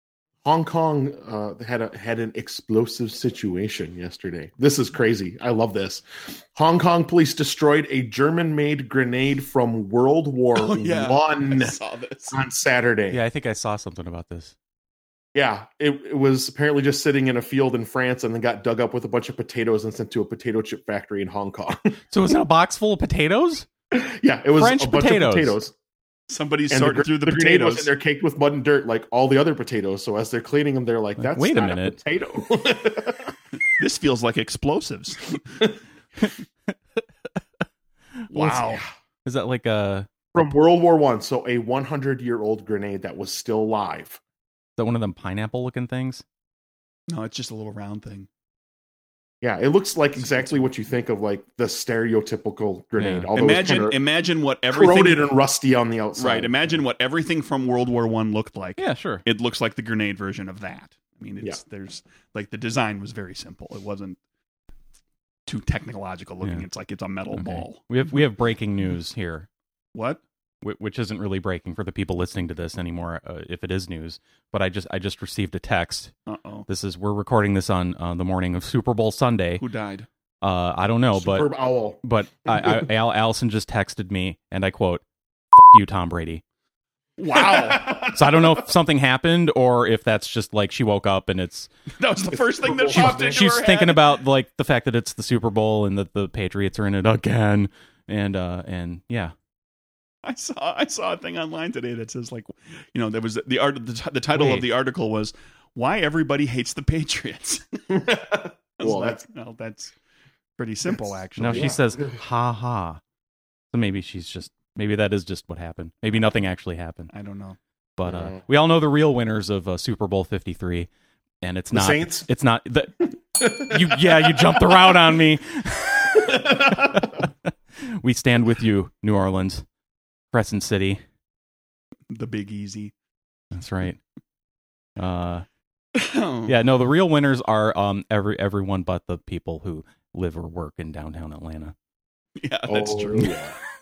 Hong Kong uh, had a, had an explosive situation yesterday. This is crazy. I love this. Hong Kong police destroyed a German-made grenade from World War Oh, yeah. One saw this. on Saturday. Yeah, I think I saw something about this. Yeah, it, it was apparently just sitting in a field in France and then got dug up with a bunch of potatoes and sent to a potato chip factory in Hong Kong. So is it a box full of potatoes? yeah, it was French a bunch potatoes. of potatoes. Somebody's And sorting gr- through the, grenade was- potatoes. and they're caked with mud and dirt like all the other potatoes. So as they're cleaning them, they're like, Like, "That's wait a not minute." potato." This feels like explosives. wow. Is that like a From World War One, so a 100 year old grenade that was still live. is that one of them pineapple looking things? No, it's just a little round thing. Yeah, it looks like exactly what you think of like the stereotypical grenade. Yeah. Although imagine, it's kinda imagine what corroded everything. and rusty on the outside. Right. Imagine what everything from World War One looked like. Yeah, sure. It looks like the grenade version of that. I mean, it's there's like the design was very simple. It wasn't too technological looking. Yeah. It's like it's a metal Okay. ball. We have we have breaking news here, What? whi- which isn't really breaking for the people listening to this anymore, uh, if it is news. But I just I just received a text. Uh oh. This is we're recording this on uh, the morning of Super Bowl Sunday. Who died? Uh, I don't know, Superb owl. but but I, I, Al Allison just texted me, and I quote, "F- "You Tom Brady." Wow. So I don't know if something happened or if that's just like she woke up and it's that was the first thing that She- popped into she's her thinking head. about like the fact that it's the Super Bowl and that the Patriots are in it again, and uh and yeah, I saw I saw a thing online today that says like, you know, there was the art the, t- the title Wait. of the article was why everybody hates the Patriots. I was Well, like, that's- well, that's pretty simple actually. now yeah. she says ha ha, so maybe she's just maybe that is just what happened. Maybe nothing actually happened, I don't know. but uh Yeah. we all know the real winners of uh, Super Bowl Fifty Three, and it's The not Saints? it's not the you yeah you jumped the route on me. we stand with you, New Orleans, Crescent City. The Big Easy. That's right. Uh. yeah. Yeah, no, the real winners are um every everyone but the people who live or work in downtown Atlanta. Yeah, that's Oh, true. yeah.